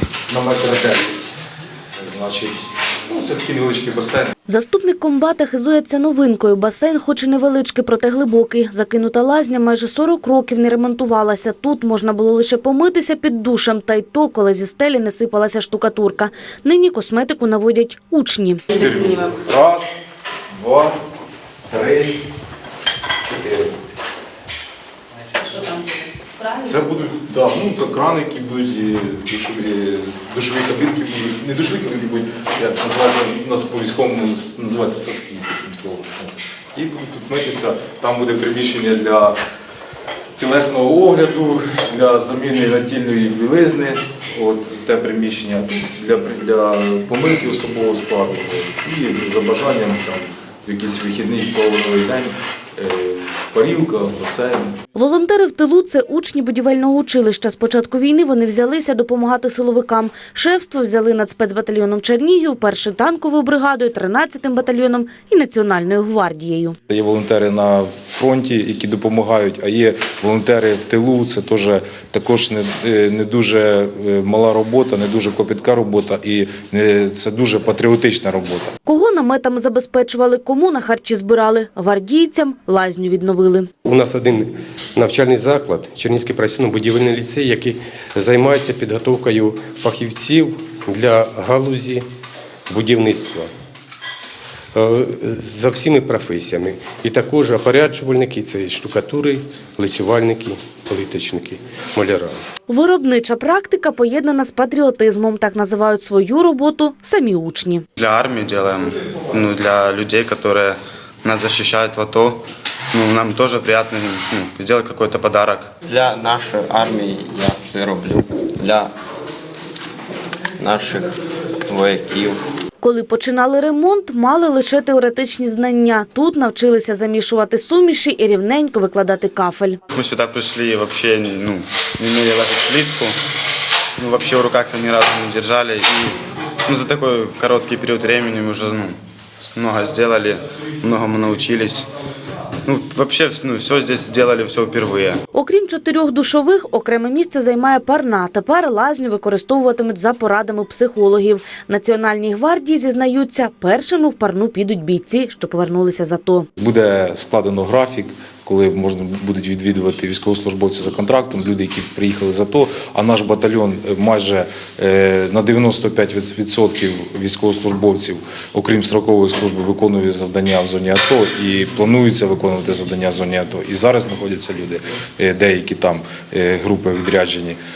на метр десять. Значить, ну, це такий невеличкий басейн. Заступник комбата хизується новинкою. Басейн, хоч і невеличкий, проте глибокий. Закинута лазня майже 40 років не ремонтувалася. Тут можна було лише помитися під душем, та й то, коли зі стелі не сипалася штукатурка. Нині косметику наводять учні. Раз, два, три, чотири. Це будуть да, ну, крани, які будуть душові, душові кабінки будуть, не душові кабінки будуть, як називається, у нас по військовому називається соски, таким словом. І будуть тут митися, там буде приміщення для тілесного огляду, для заміни натільної білизни, от те приміщення для, для помилки особового складу. І за бажанням там, в якийсь вихідний сповнений день, е, парілка, басейн. Волонтери в тилу – це учні будівельного училища. З початку війни вони взялися допомагати силовикам. Шефство взяли над спецбатальйоном Чернігів, першою танковою бригадою, 13-м батальйоном і Національною гвардією. Є волонтери на фронті, які допомагають, а є волонтери в тилу. Це теж також не, е, не дуже е, мала робота, не дуже копітка робота, і не- це дуже патріотична робота. Кого наметами забезпечували, кому на харчі збирали, гвардійцям лазню відновили. У нас один навчальний заклад, Чернігівський професійно-будівельний ліцей, який займається підготовкою фахівців для галузі будівництва Е, за всіми професіями. І також опоряджувальники це штукатури, лицювальники, політичники, маляра. Виробнича практика поєднана з патріотизмом. Так називають свою роботу самі учні. Для армии делаем, ну, для людей, которые нас защищают в АТО. Ну, нам тоже приятно ну, сделать какой-то подарок. Для нашої армії я це роблю. Для наших вояків. Коли починали ремонт, мали лише теоретичні знання. Тут навчилися замішувати суміші і рівненько викладати кафель. Мы сюда пришли вообще ну, не умели ложить плитку. Ну, вообще в руках ни разу не держали. И ну, за такой короткий период времени мы уже ну, много сделали, многому научились. Ну, вообще ну, все здесь сделали, все впервые. Окрім чотирьох душових, окреме місце займає парна. Тепер лазню використовуватимуть за порадами психологів. Національній гвардії зізнаються, першими в парну підуть бійці, що повернулися з АТО. Буде складено графік, коли можна будуть відвідувати військовослужбовці за контрактом, люди, які приїхали за то. А наш батальйон е, майже е, на 95% військовослужбовців, окрім строкової служби, виконує завдання в зоні АТО і планується виконувати завдання в зоні АТО. І зараз знаходяться люди, е, деякі там групи відряджені.